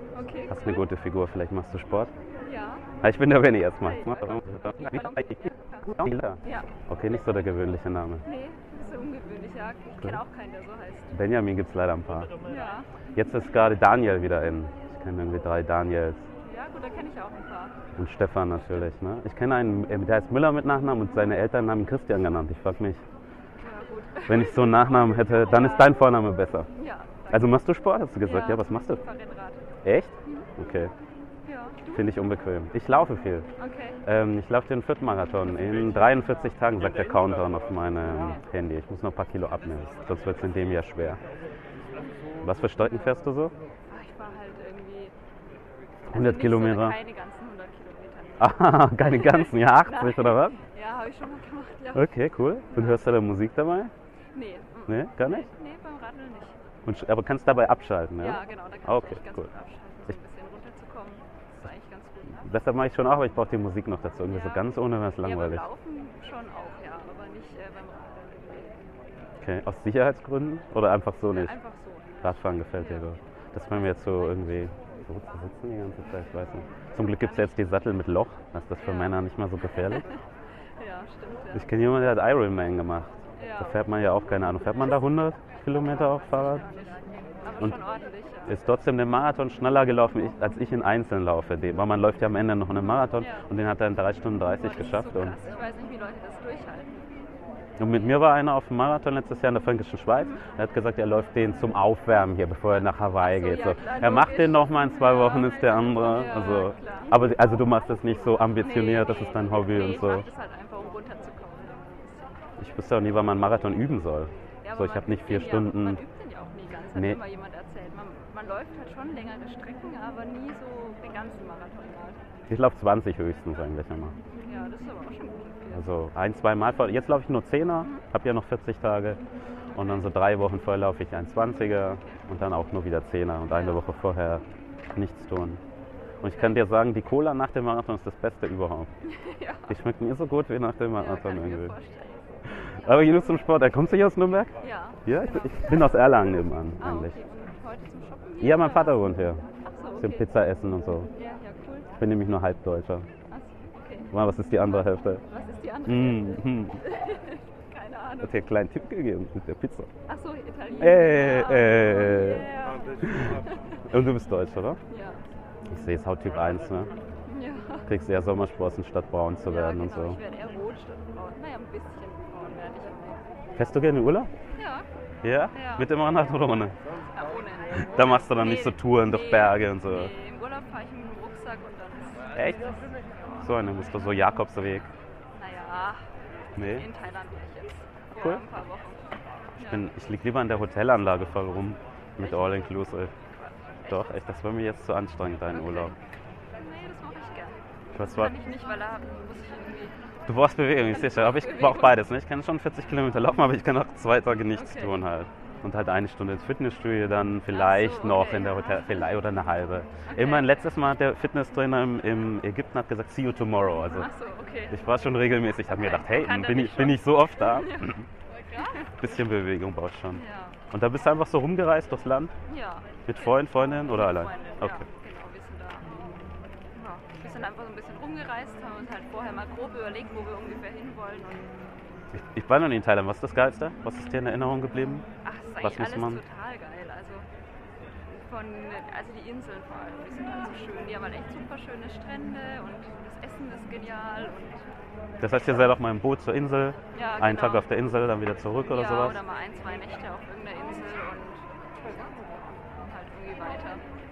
Okay. Hast eine gute Figur, vielleicht machst du Sport. Ja. Ah, Ich bin der Benny erstmal. Ja. Okay, nicht so der gewöhnliche Name. Nee, ein bisschen ungewöhnlich. Ja. Ich kenne auch keinen, der so heißt. Benjamin gibt es leider ein paar. Ja. Jetzt ist gerade Daniel wieder in. Ich kenne irgendwie drei Daniels. Ja, gut, da kenne ich auch ein paar. Und Stefan natürlich. Ne? Ich kenne einen, äh, der heißt Müller mit Nachnamen und seine Eltern haben ihn Christian genannt. Ich frag mich, Ja, gut. wenn ich so einen Nachnamen hätte, dann ist dein Vorname besser. Ja. danke. Also machst du Sport, hast du gesagt. Ja, was machst du? Fahrrad. Echt? Okay, Ja. Du? finde ich unbequem. Ich laufe viel. Okay. Ähm, ich laufe den Viertmarathon in 43 Tagen, sagt der Countdown auf meinem Handy. Ich muss noch ein paar Kilo abnehmen, sonst wird es in dem Jahr schwer. Was für Strecken fährst du so? Ah, ich war halt irgendwie. also 100 nicht Kilometer? So, keine ganzen 100 Kilometer. Ah, keine ganzen, ja, 80 Nein. oder was? Ja, habe ich schon mal gemacht, ja. Okay, cool. Und hörst du da Musik dabei? Nee. mm. Nee, gar nicht? Nee, beim Radeln nicht. Und, sch- aber kannst dabei abschalten, Ja, ja? genau, da kann Ah, okay, ich echt ganz cool. gut abschalten, so ein bisschen runterzukommen. Das war eigentlich ganz gut. Ne? Deshalb mache ich schon auch, aber ich brauche die Musik noch dazu. Irgendwie so Ja. ganz ohne wäre es langweilig. Ja, beim Laufen schon auch, ja, aber nicht äh, beim Radeln. Okay, aus Sicherheitsgründen oder einfach so nicht? Einfach so. Radfahren gefällt dir Ja. so. Das war mir jetzt so irgendwie so zu sitzen die ganze Zeit, ich weiß nicht. Zum Glück gibt es jetzt die Sattel mit Loch. Ist das für Ja. Männer nicht mehr so gefährlich? Ja, stimmt. Ja. Ich kenne jemanden, der hat Ironman gemacht. ja. Da fährt man ja auch, keine Ahnung, fährt man da 100 Kilometer auf Fahrrad? Aber Und- schon ordentlich, ja. Ist trotzdem den Marathon schneller gelaufen, ich- als ich in Einzeln laufe. Den- Weil man läuft ja am Ende noch einen Marathon Ja. und den hat er in 3 Stunden Boah, 30 das ist geschafft. So Und, krass. Ich weiß nicht, wie Leute das durchhalten. und mit mir war einer auf dem Marathon letztes Jahr in der Fränkischen Schweiz. Er hat gesagt, er läuft den zum Aufwärmen hier, bevor er nach Hawaii Ach so, geht. ja, So. klar, Er macht logisch. den nochmal in zwei Ja. Wochen, ist der andere. Ja, Also, klar. aber also du machst das nicht so ambitioniert, Nee, das nee. ist dein Hobby nee, und so. Ich mach das halt einfach, um runterzukommen. Ich wüsste auch nie, wann man einen Marathon üben soll. Ja, so, aber ich habe man nicht übt vier den Stunden. Ja, man übt den ja auch nie ganz, Nee. hat nee. immer jemand erzählt. Man, man läuft halt schon längere Strecken, aber nie so den ganzen Marathon mal. Ich laufe 20 höchstens eigentlich immer. Ja, das ist aber auch schon gut. Ja. Also ein, zwei Mal vor. Jetzt laufe ich nur 10er, Mhm. habe ja noch 40 Tage. Und dann so drei Wochen vorher laufe ich ein 20er und dann auch nur wieder 10er und eine Woche vorher nichts tun. Und ich kann dir sagen, die Cola nach dem Marathon ist das Beste überhaupt. Ja. Die schmeckt mir so gut wie nach dem Ja, Marathon kann ich mir irgendwie. vorstellen. Aber genug zum Sport. Er kommt sich aus Nürnberg? Ja. Ja, ich, genau. ich bin aus Erlangen nebenan Ah, okay. eigentlich. Und heute zum Shoppen hier? Ja, mein oder? Vater wohnt hier. Ach so, Zum okay. Pizza essen und so. Ja, ja, cool. Ich bin nämlich nur Halbdeutscher. Ach so, okay. Mann, Was ist die andere Hälfte? Was ist die andere? Hälfte? Mhm. Keine Ahnung. Hat dir einen kleinen Tipp gegeben mit der Pizza. Ach so, Italien. Äh, Ah, äh. yeah. Und du bist Deutsch, oder? Ja. Ich sehe es Hauttyp 1, ne? Ja. Kriegst eher Sommersprossen statt braun zu werden ja, und genau. so. Ich werde eher rot statt braun. Naja, ein bisschen braun werde ich aber. Fährst du gerne in Urlaub? Ja, Ja? Ja. Mit dem Rennrad oder ohne? ja ohne. Da machst du dann nicht so Touren durch nee, Berge und so. Nee, im Urlaub fahre ich mit dem Rucksack und dann ist, Echt? So eine musst du so Jakobsweg. naja, Nee. in Thailand war ich jetzt. Vor Cool. ein paar Wochen. Ich, bin, ich lieg lieber in der Hotelanlage voll rum. Mit All Inclusive. Echt? Doch, echt, das war mir jetzt zu anstrengend, dein Okay. Urlaub. Nee, das mache ich gern. Was war, Kann ich nicht, weil da muss ich irgendwie. du brauchst Bewegung, ich sehe schon. Aber ich brauche beides. Ne? Ich kann schon 40 Kilometer laufen, aber ich kann auch zwei Tage nichts Okay. tun halt. Und halt eine Stunde ins Fitnessstudio, dann vielleicht Ach so, noch okay. in der Hotel, vielleicht oder eine halbe. Okay. Immerhin, letztes Mal hat der Fitnesstrainer im, im Ägypten hat gesagt, see you tomorrow. Also Ach so, okay. ich war schon regelmäßig, habe mir Okay, gedacht, hey, bin kann der ich, mich bin schon. ich so oft da? Krass. Bisschen Bewegung brauchst schon. Ja. Und da bist du einfach so rumgereist durchs Land Ja. mit Freund, Freundin oder allein? Freundin, ja, Okay. genau, wir sind da. Ja, wir sind einfach so ein bisschen rumgereist, haben uns halt vorher mal grob überlegt, wo wir ungefähr hinwollen. Und Ich, ich war noch nie in Thailand. Was ist das Geilste? Was ist dir in Erinnerung geblieben? ach, es ist Was eigentlich muss alles man- total geil. Also, von, also die Inseln vor allem, die sind halt so schön. Die haben halt echt super schöne Strände und das Essen ist genial. Und, Das heißt, ihr seid auf meinem Boot zur Insel, ja, einen genau. Tag auf der Insel, dann wieder zurück oder ja, sowas. oder mal ein, zwei Nächte auf irgendeiner Insel und halt irgendwie weiter.